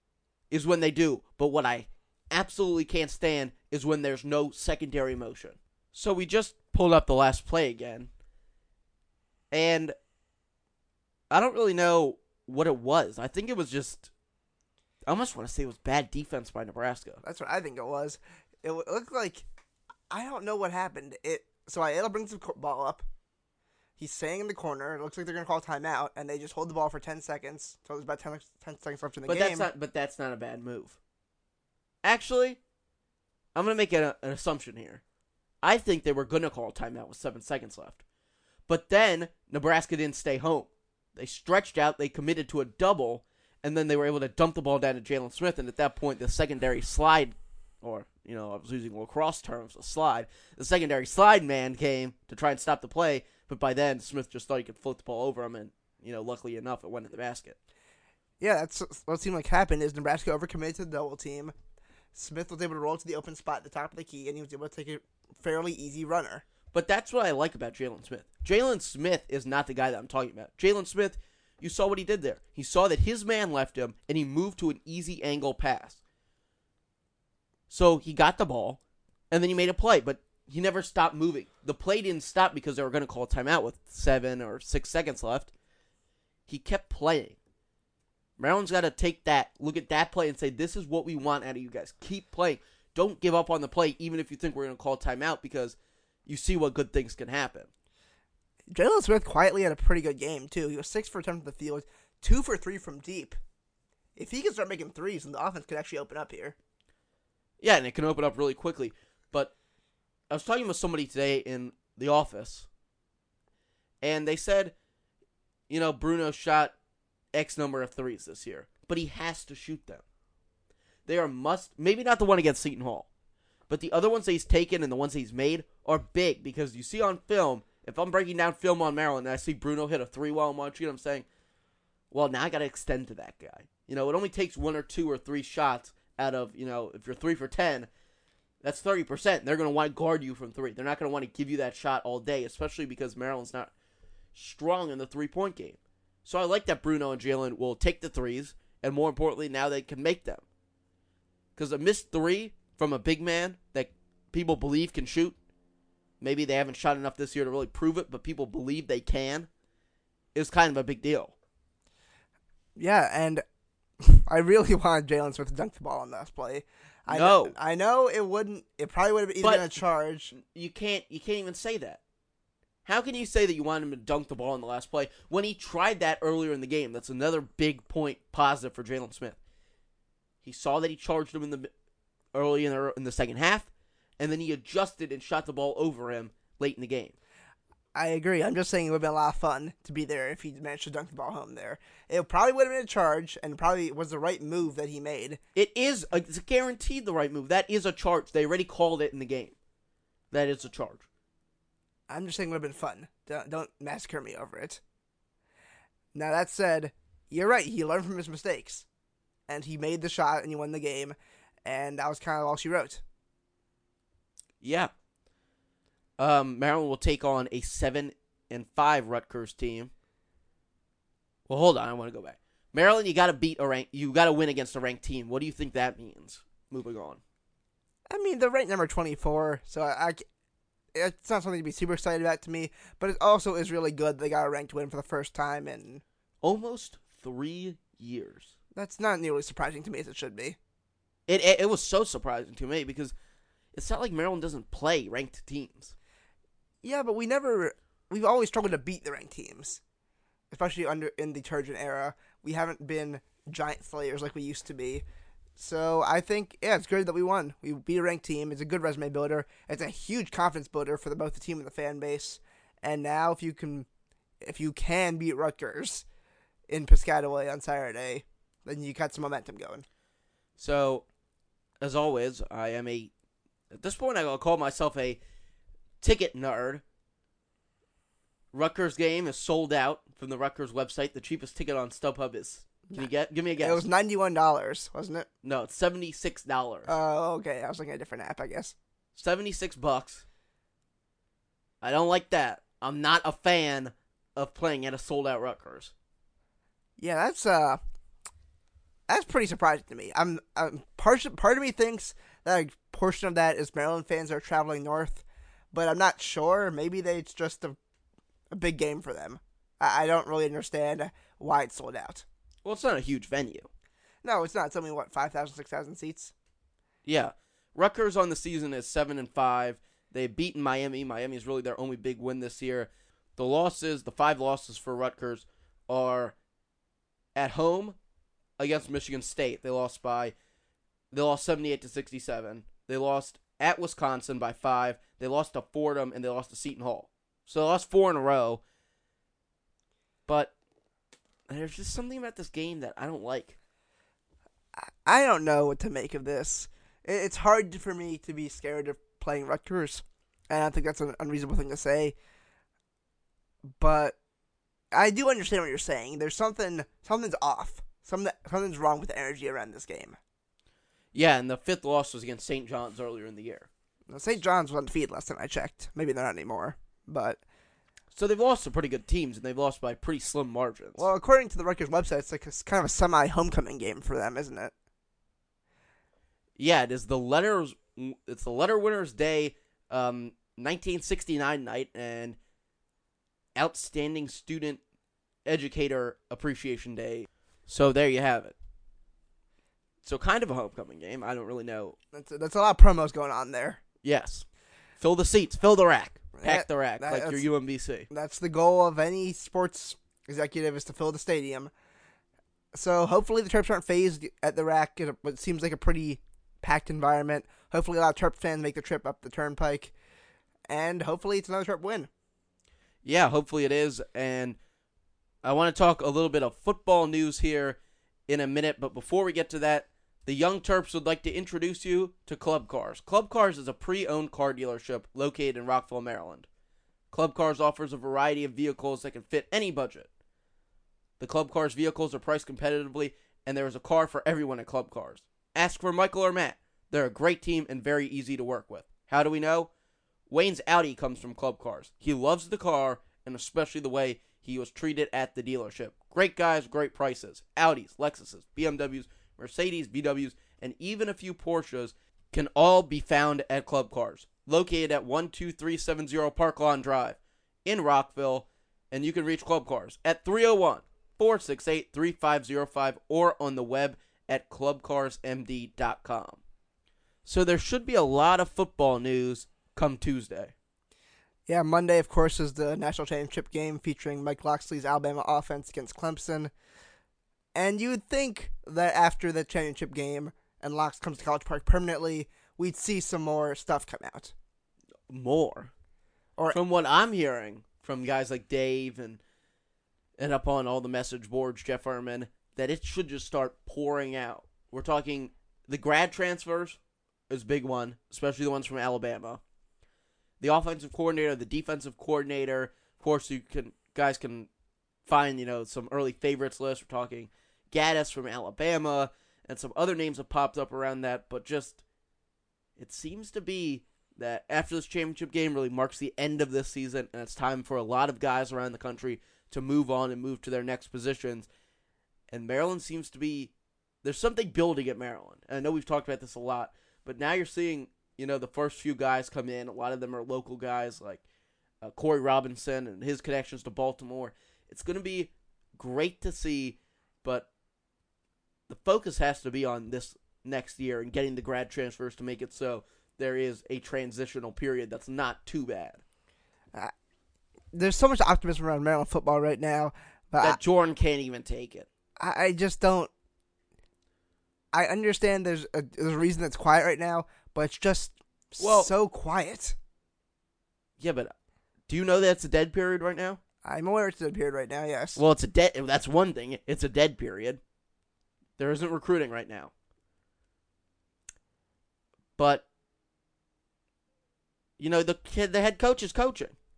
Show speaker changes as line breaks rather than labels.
is when they do, but what I absolutely can't stand is when there's no secondary motion. So we just pulled up the last play again. And I don't really know what it was. I think it was just. I almost want to say it was bad defense by Nebraska.
That's what I think it was. It, looked like I don't know what happened. It so Ayala brings the ball up. He's staying in the corner. It looks like they're gonna call timeout, and they just hold the ball for ten seconds. So there's about 10, 10 seconds left in the
But
game.
that's not. But that's not a bad move. Actually, I'm gonna make a, an assumption here. I think they were gonna call a timeout with seven seconds left, but then Nebraska didn't stay home. They stretched out. They committed to a double, and then they were able to dump the ball down to Jalen Smith. And at that point, the secondary slide, or you know, I was using lacrosse terms, a slide. The secondary slide man came to try and stop the play, but by then Smith just thought he could float the ball over him, and you know, luckily enough, it went in the basket.
Yeah, that's what seemed like happened. Is Nebraska overcommitted to the double team? Smith was able to roll to the open spot at the top of the key, and he was able to take a fairly easy runner.
But that's what I like about Jalen Smith. Jalen Smith is not the guy that I'm talking about. Jalen Smith, you saw what he did there. He saw that his man left him, and he moved to an easy angle pass. So he got the ball, and then he made a play, but he never stopped moving. The play didn't stop because they were going to call a timeout with seven or six seconds left. He kept playing. Maryland's got to take that, look at that play, and say, this is what we want out of you guys. Keep playing. Don't give up on the play, even if you think we're going to call timeout, because you see what good things can happen.
Jalen Smith quietly had a pretty good game too. He was six for ten from the field, two for three from deep. If he can start making threes, then the offense could actually open up here.
Yeah, and it can open up really quickly. But I was talking with somebody today in the office, and they said, you know, Bruno shot X number of threes this year, but he has to shoot them. They are must, maybe not the one against Seton Hall, but the other ones that he's taken and the ones that he's made are big because you see on film, if I'm breaking down film on Maryland and I see Bruno hit a three while I'm watching it, I'm saying, well, now I got to extend to that guy. You know, it only takes one or two or three shots out of, you know, if you're three for 10, that's 30%. They're going to want to guard you from three. They're not going to want to give you that shot all day, especially because Maryland's not strong in the three point game. So I like that Bruno and Jalen will take the threes, and more importantly, now they can make them. Because a missed three from a big man that people believe can shoot, maybe they haven't shot enough this year to really prove it, but people believe they can, is kind of a big deal.
Yeah, and I really wanted Jalen Smith to dunk the ball on that last play. I
No.
know, I know it wouldn't. It probably would have either
But-
been a charge.
You can't you can't even say that. How can you say that you want him to dunk the ball in the last play when he tried that earlier in the game? That's another big point positive for Jalen Smith. He saw that he charged him in the early in the, in the second half, and then he adjusted and shot the ball over him late in the game.
I agree. I'm just saying it would have been a lot of fun to be there if he managed to dunk the ball home there. It probably would have been a charge, and probably was the right move that he made.
It is a, it's guaranteed the right move. That is a charge. They already called it in the game. That is a charge.
I'm just saying it would have been fun. Don't, don't massacre me over it. Now that said, you're right. He learned from his mistakes, and he made the shot, and he won the game, and that was kind of all she wrote.
Yeah. Um, Maryland will take on a seven and five Rutgers team. Well, hold on, I want to go back. Maryland, you got to beat a rank. You got to win against a ranked team. What do you think that means? Moving on.
I mean, they're ranked number 24, so I, I it's not something to be super excited about to me, but it also is really good they got a ranked win for the first time, in
Almost three years.
that's not nearly surprising to me as it should be.
It, it it was so surprising to me because it's not like Maryland doesn't play ranked teams.
Yeah, but we never, we've always struggled to beat the ranked teams, especially under in the Turgeon era. We haven't been giant slayers like we used to be. So I think yeah, it's good that we won. We beat a ranked team. It's a good resume builder. It's a huge confidence builder for the, both the team and the fan base. And now if you can, if you can beat Rutgers in Piscataway on Saturday, then you got some momentum going.
So, as always, I am a. At this point, I'll call myself a ticket nerd. Rutgers game is sold out from the Rutgers website. The cheapest ticket on StubHub is Can you get? Give me a guess.
It was ninety one dollars, wasn't it?
no, it's seventy six dollars.
Oh, okay. I was looking at a different app, I guess.
seventy six bucks. I don't like that. I'm not a fan of playing at a sold out Rutgers.
Yeah, that's uh, that's pretty surprising to me. I'm, I'm part part of me thinks that portion of that is Maryland fans are traveling north, but I'm not sure. Maybe they, it's just a, a big game for them. I, I don't really understand why it's sold out.
Well, it's not a huge venue.
No, it's not. It's only what 5,000, 6,000 seats.
Yeah, Rutgers on the season is seven and five. They've beaten Miami. Miami is really their only big win this year. The losses, the five losses for Rutgers, are at home against Michigan State. They lost by they lost seventy eight to sixty seven. They lost at Wisconsin by five. They lost to Fordham and they lost to Seton Hall. So they lost four in a row. But there's just something about this game that I don't like.
I don't know what to make of this. It's hard for me to be scared of playing Rutgers, and I think that's an unreasonable thing to say. But I do understand what you're saying. There's something, something's off. Something, something's wrong with the energy around this game.
Yeah, and the fifth loss was against St. John's earlier in the year.
St. John's was undefeated last time I checked. Maybe they're not anymore. But
So they've lost to pretty good teams, and they've lost by pretty slim margins.
well, according to the Rutgers website, it's like a, kind of a semi-homecoming game for them, isn't it?
Yeah, it is the letters. It's the letter winners' day, um, 1969 night, and outstanding student educator appreciation day. So there you have it. So kind of a homecoming game. I don't really know.
That's that's a lot of promos going on there.
Yes, fill the seats, fill the rack, pack
Yeah,
the rack
that-
like your UMBC.
That's the goal of any sports executive is to fill the stadium. So hopefully the Terps aren't fazed at the rack. It, it seems like a pretty packed environment. Hopefully a lot of Terp fans make the trip up the turnpike, and hopefully it's another Terp win.
Yeah, hopefully it is. And I want to talk a little bit of football news here in a minute. But before we get to that, the Young Terps would like to introduce you to Club Cars. Club Cars is a pre owned car dealership located in Rockville, Maryland. Club Cars offers a variety of vehicles that can fit any budget. The Club Cars vehicles are priced competitively, and there is a car for everyone at Club Cars. Ask for Michael or Matt. They're a great team and very easy to work with. How do we know? Wayne's Audi comes from Club Cars. He loves the car and especially the way he was treated at the dealership. Great guys, great prices. Audis, Lexuses, BMWs, Mercedes, VWs, and even a few Porsches can all be found at Club Cars, located at 12370 Park Lawn Drive in Rockville. And you can reach Club Cars at 301 468 3505 or on the web at clubcarsmd.com. So there should be a lot of football news come Tuesday.
Yeah, Monday, of course, is the national championship game featuring Mike Locksley's Alabama offense against Clemson. And you would think that after the championship game and Locks comes to College Park permanently, we'd see some more stuff come out.
More.
Or
From what I'm hearing from guys like Dave and and up on all the message boards, Jeff Ermann, that it should just start pouring out. We're talking the grad transfers is a big one, especially the ones from Alabama. The offensive coordinator, the defensive coordinator, of course you can guys can find, you know, some early favorites list. We're talking Gattis from Alabama and some other names have popped up around that, but just it seems to be that after this championship game really marks the end of this season and it's time for a lot of guys around the country to move on and move to their next positions. And Maryland seems to be there's something building at Maryland. And I know we've talked about this a lot, but now you're seeing, you know, the first few guys come in. A lot of them are local guys like uh, Corey Robinson and his connections to Baltimore. It's going to be great to see, but the focus has to be on this next year and getting the grad transfers to make it so there is a transitional period that's not too bad.
there's so much optimism around Maryland football right now, but
That Jordan can't even take it.
I, I just don't. I understand there's a, there's a reason that's quiet right now, but it's just
Well-
so quiet.
Yeah, but do you know that it's a dead period right now?
I'm aware it's a period right now. Yes.
Well, it's a dead. That's one thing. It's a dead period. There isn't recruiting right now. But you know the kid, the head coach is coaching.